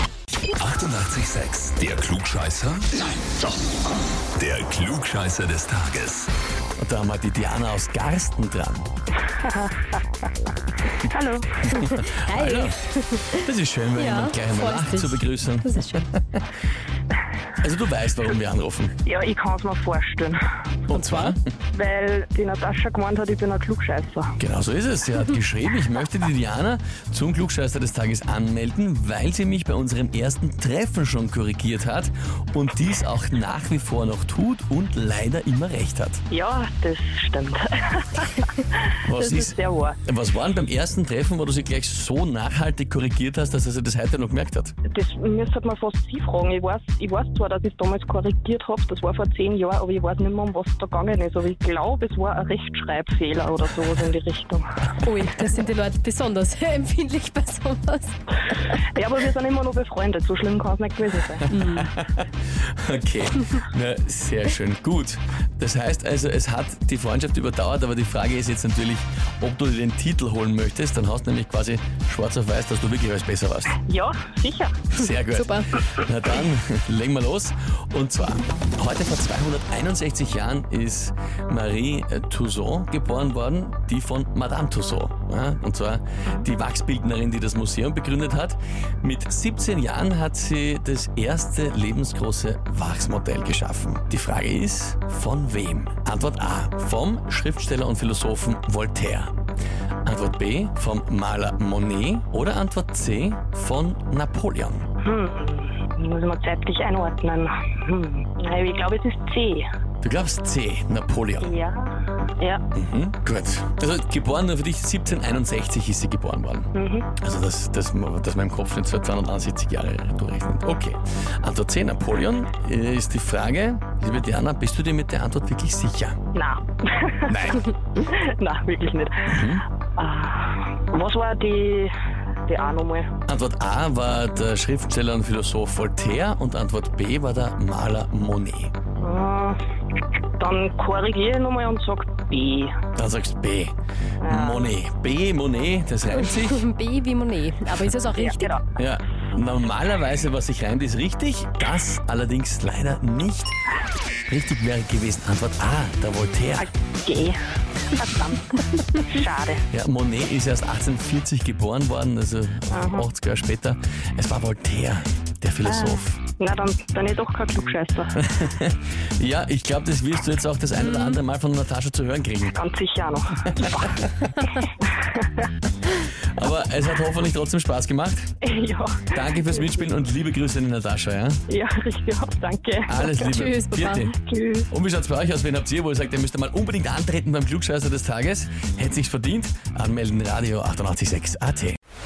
88,6. Der Klugscheißer? Nein, doch. Der Klugscheißer des Tages. Und da haben wir die Diana aus Garsten dran. Hallo. Hallo. Das ist schön, wenn Ja, jemand gleich einmal freut lacht sich. zu begrüßen. Das ist schön. Also du weißt, warum wir anrufen. Ja, ich kann es mir vorstellen. Und zwar? Weil die Natascha gemeint hat, ich bin ein Klugscheißer. Genau so ist es. Sie hat geschrieben, ich möchte die Diana zum Klugscheißer des Tages anmelden, weil sie mich bei unserem ersten Treffen schon korrigiert hat und dies auch nach wie vor noch tut und leider immer recht hat. Ja, das stimmt. Was Das ist sehr wahr. was war denn beim ersten Treffen, wo du sie gleich so nachhaltig korrigiert hast, dass er sich das heute noch gemerkt hat? Das müsste man fast Sie fragen. Ich weiß, ich weiß zwar, dass ich es damals korrigiert habe, das war vor zehn Jahren, aber ich weiß nicht mehr, um was es da gegangen ist. Aber ich glaube, es war ein Rechtschreibfehler oder sowas in die Richtung. Ui, das sind die Leute besonders empfindlich bei sowas. Ja, aber wir sind immer noch befreundet, so schlimm kann es nicht gewesen sein. Okay, Na, sehr schön. Gut. Das heißt also, es hat die Freundschaft überdauert, aber die Frage ist jetzt natürlich, ob du dir den Titel holen möchtest. Dann hast du nämlich quasi schwarz auf weiß, dass du wirklich alles besser warst. Ja, sicher. Sehr gut. Super. Na dann, legen wir los. Und zwar, heute vor 261 Jahren ist Marie äh, Toussaint geboren worden, die von Madame Toussaint. Ja, und zwar die Wachsbildnerin, die das Museum begründet hat. Mit 17 Jahren hat sie das erste lebensgroße Wachsmodell geschaffen. Die Frage ist, von wem? Antwort A, vom Schriftsteller und Philosophen Voltaire. Antwort B vom Maler Monet oder Antwort C von Napoleon. Muss ich mir zeitlich einordnen. Hm. Nein, Ich glaube, es ist C. Du glaubst C, Napoleon. Ja. Ja. Mhm, gut. Also geboren nur für dich 1761 ist sie geboren worden. Mhm. Also das, das, das mein Kopf jetzt seit 271 Jahre durchrechnet. Okay. Antwort C, Napoleon, äh, ist die Frage, liebe Diana, bist du dir mit der Antwort wirklich sicher? Nein. Nein. Nein, wirklich nicht. Ah, was war die, die A nochmal? Antwort A war der Schriftsteller und Philosoph Voltaire und Antwort B war der Maler Monet. Ah, dann korrigiere ich nochmal und sage B. Dann sagst B. Monet. B, Monet, das reimt sich. B wie Monet. Aber ist das auch richtig? Ja, genau. Ja, normalerweise, was sich reimt, ist richtig. Das allerdings leider nicht. Richtig wäre gewesen Antwort A, der Voltaire. G. Verdammt. Schade. Ja, Monet ist erst 1840 geboren worden, also 80 Jahre später. Es war Voltaire, der Philosoph. Na, dann bin ich doch kein Klugscheißer. Ja, ich glaube, das wirst du jetzt auch das ein oder andere Mal von Natascha zu hören kriegen. Ganz sicher auch noch. Aber es hat hoffentlich trotzdem Spaß gemacht. ja, Danke fürs Mitspielen und liebe Grüße an die Natascha, ja? ja, richtig. Danke. Alles Liebe. Tschüss, Baba. Vierte. Tschüss. Und wie schaut's bei euch aus? Wen habt ihr, wo ihr sagt, ihr müsst mal unbedingt antreten beim Klugscheißer des Tages? Hätte sich's verdient? Anmelden Radio 886 AT.